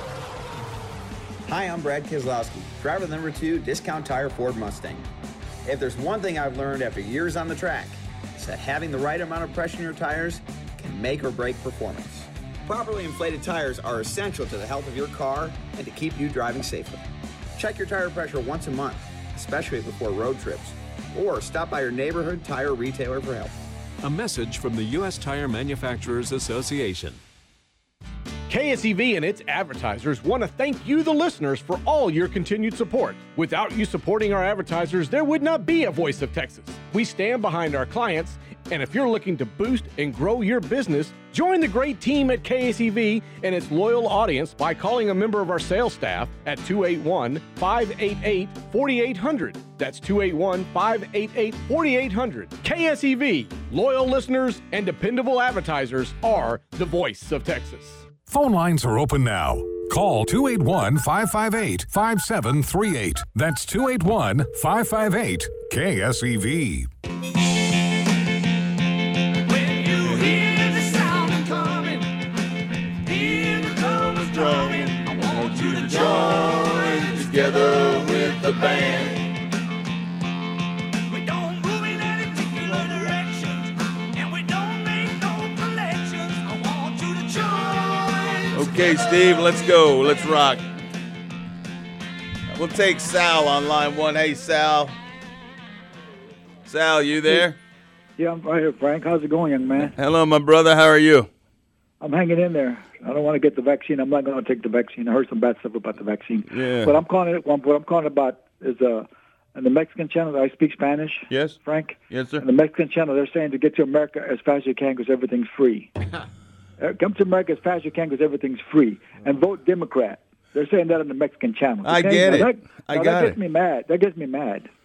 Hi, I'm Brad Keselowski, driver number two, Discount Tire Ford Mustang. If there's one thing I've learned after years on the track, it's that having the right amount of pressure in your tires can make or break performance. Properly inflated tires are essential to the health of your car and to keep you driving safely. Check your tire pressure once a month, especially before road trips, or stop by your neighborhood tire retailer for help. A message from the U.S. Tire Manufacturers Association. KSEV and its advertisers want to thank you, the listeners, for all your continued support. Without you supporting our advertisers, there would not be a Voice of Texas. We stand behind our clients, and if you're looking to boost and grow your business, join the great team at KSEV and its loyal audience by calling a member of our sales staff at 281 588 4800. That's 281 588 4800. KSEV, loyal listeners and dependable advertisers are the voice of Texas. Phone lines are open now. Call 281 558 5738. That's 281 558 KSEV. Together with the band. Okay, Steve, let's go. Let's rock. We'll take Sal on line one. Hey, Sal. Sal, you there? Yeah, I'm right here, Frank. How's it going, young man? Hello, my brother. How are you? I'm hanging in there. I don't want to get the vaccine. I'm not going to take the vaccine. I heard some bad stuff about the vaccine. Yeah. But I'm calling it. What I'm calling about is uh, on the Mexican channel. I speak Spanish. Yes. Frank. Yes, sir. The Mexican channel, they're saying to get to America as fast as you can because everything's free. Uh, Come to America as fast as you can because everything's free, and vote Democrat. They're saying that on the Mexican channel. I Okay? get Now it. That, I got that gets it. me mad. That gets me mad.